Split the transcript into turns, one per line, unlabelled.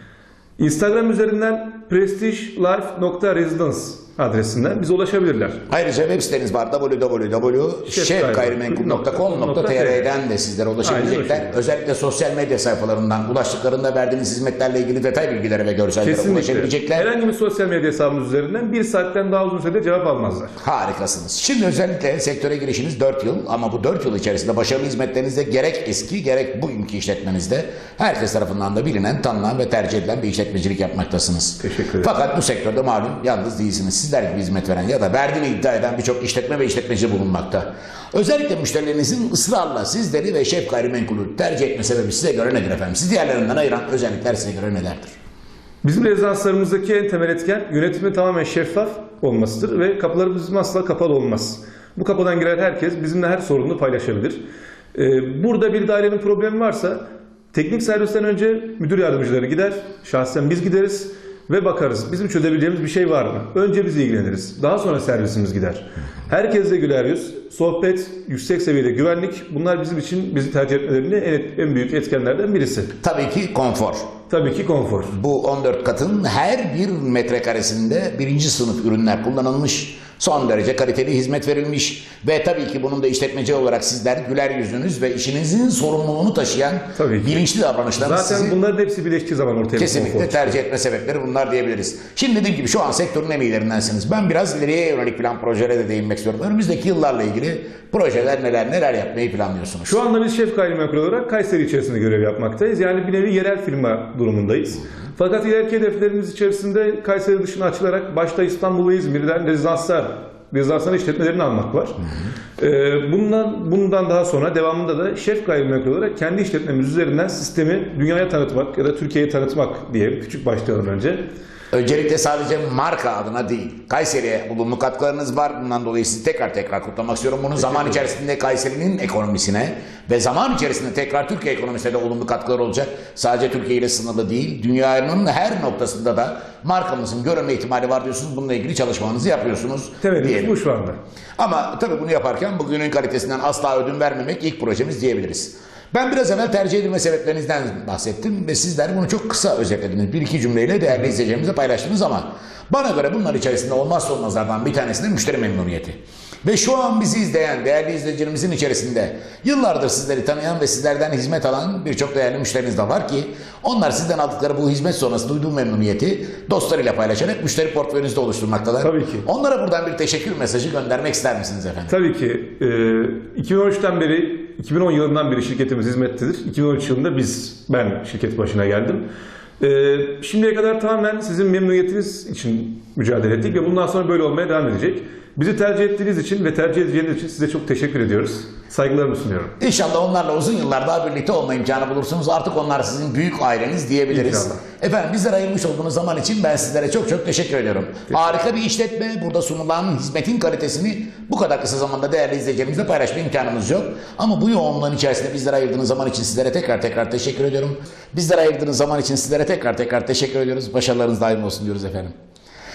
Instagram üzerinden prestigelife.residence adresinden bize ulaşabilirler.
Ayrıca web siteniz var www.şefgayrimenkul.com.tr'den de sizlere ulaşabilecekler. Özellikle sosyal medya sayfalarından ulaştıklarında verdiğiniz hizmetlerle ilgili detay bilgilere ve görsellere
Kesinlikle.
ulaşabilecekler.
Herhangi bir sosyal medya hesabımız üzerinden bir saatten daha uzun sürede cevap almazlar.
Harikasınız. Şimdi özellikle sektöre girişiniz 4 yıl ama bu 4 yıl içerisinde başarılı hizmetlerinizde gerek eski gerek bugünkü işletmenizde herkes tarafından da bilinen, tanınan ve tercih edilen bir işletmecilik yapmaktasınız.
Teşekkür ederim.
Fakat bu sektörde malum yalnız değilsiniz. Sizler gibi hizmet veren ya da verdiğini iddia eden birçok işletme ve işletmeci bulunmakta. Özellikle müşterilerinizin ısrarla sizleri ve şef gayrimenkulü tercih etme sebebi size göre nedir efendim? Siz diğerlerinden ayıran özellikler size göre nelerdir?
Bizim rezidanslarımızdaki en temel etken yönetimin tamamen şeffaf olmasıdır ve kapılarımız bizim asla kapalı olmaz. Bu kapıdan girer herkes bizimle her sorununu paylaşabilir. Ee, Burada bir dairenin problemi varsa teknik servisten önce müdür yardımcıları gider, şahsen biz gideriz ve bakarız bizim çözebileceğimiz bir şey var mı? Önce biz ilgileniriz. Daha sonra servisimiz gider. Herkesle güler yüz, sohbet, yüksek seviyede güvenlik bunlar bizim için bizi tercih etmelerinde en, en büyük etkenlerden birisi.
Tabii ki konfor.
Tabii ki konfor.
Bu 14 katın her bir metrekaresinde birinci sınıf ürünler kullanılmış. Son derece kaliteli hizmet verilmiş ve tabii ki bunun da işletmeci olarak sizler güler yüzünüz ve işinizin sorumluluğunu taşıyan
Tabii ki.
bilinçli davranışlarınız
Zaten
sizi
bunların hepsi birleştiği zaman ortaya bir
kesinlikle
konfor çıkıyor.
tercih etme sebepleri bunlar diyebiliriz. Şimdi dediğim gibi şu an sektörün en iyilerindensiniz. Ben biraz ileriye yönelik plan projelere de değinmek istiyorum. Önümüzdeki yıllarla ilgili projeler neler neler yapmayı planlıyorsunuz?
Şu anda biz şef gayrimenkul olarak Kayseri içerisinde görev yapmaktayız. Yani bir nevi yerel firma durumundayız. Fakat ileriki hedeflerimiz içerisinde Kayseri dışına açılarak başta İstanbul ve İzmir'den rezidanslar, rezidansların işletmelerini almak var. Ee, bundan bundan daha sonra devamında da şef gayrimenkul olarak kendi işletmemiz üzerinden sistemi dünyaya tanıtmak ya da Türkiye'ye tanıtmak diye küçük başlayalım önce.
Öncelikle sadece marka adına değil, Kayseri'ye olumlu katkılarınız var. Bundan dolayı sizi tekrar tekrar kutlamak istiyorum. Bunu zaman içerisinde Kayseri'nin ekonomisine ve zaman içerisinde tekrar Türkiye ekonomisine de olumlu katkılar olacak. Sadece Türkiye ile sınırlı değil, dünyanın her noktasında da markamızın görünme ihtimali var diyorsunuz. Bununla ilgili çalışmanızı yapıyorsunuz diyelim.
bu şu anda.
Ama tabii bunu yaparken bugünün kalitesinden asla ödün vermemek ilk projemiz diyebiliriz. Ben biraz evvel tercih edilme sebeplerinizden bahsettim ve sizler bunu çok kısa özetlediniz. Bir iki cümleyle değerli izleyicilerimize paylaştınız ama bana göre bunlar içerisinde olmazsa olmazlardan bir tanesi de müşteri memnuniyeti. Ve şu an bizi izleyen değerli izleyicilerimizin içerisinde yıllardır sizleri tanıyan ve sizlerden hizmet alan birçok değerli müşteriniz de var ki onlar sizden aldıkları bu hizmet sonrası duyduğu memnuniyeti dostlarıyla paylaşarak müşteri portföyünüzde oluşturmaktalar.
Tabii ki.
Onlara buradan bir teşekkür mesajı göndermek ister misiniz efendim?
Tabii ki. E, 2013'ten beri, 2010 yılından beri şirketimiz hizmettedir. 2013 yılında biz, ben şirket başına geldim. E, şimdiye kadar tamamen sizin memnuniyetiniz için mücadele ettik ve bundan sonra böyle olmaya devam edecek. Bizi tercih ettiğiniz için ve tercih edeceğiniz için size çok teşekkür ediyoruz. Saygılarımı sunuyorum.
İnşallah onlarla uzun yıllar daha birlikte olma imkanı bulursunuz. Artık onlar sizin büyük aileniz diyebiliriz.
İnşallah.
Efendim bizlere ayırmış olduğunuz zaman için ben sizlere çok çok teşekkür ediyorum. Harika bir işletme. Burada sunulan hizmetin kalitesini bu kadar kısa zamanda değerli izleyicilerimizle paylaşma imkanımız yok. Ama bu yoğunluğun içerisinde bizlere ayırdığınız zaman için sizlere tekrar tekrar teşekkür ediyorum. Bizlere ayırdığınız zaman için sizlere tekrar tekrar teşekkür ediyoruz. Başarılarınız daim olsun diyoruz efendim.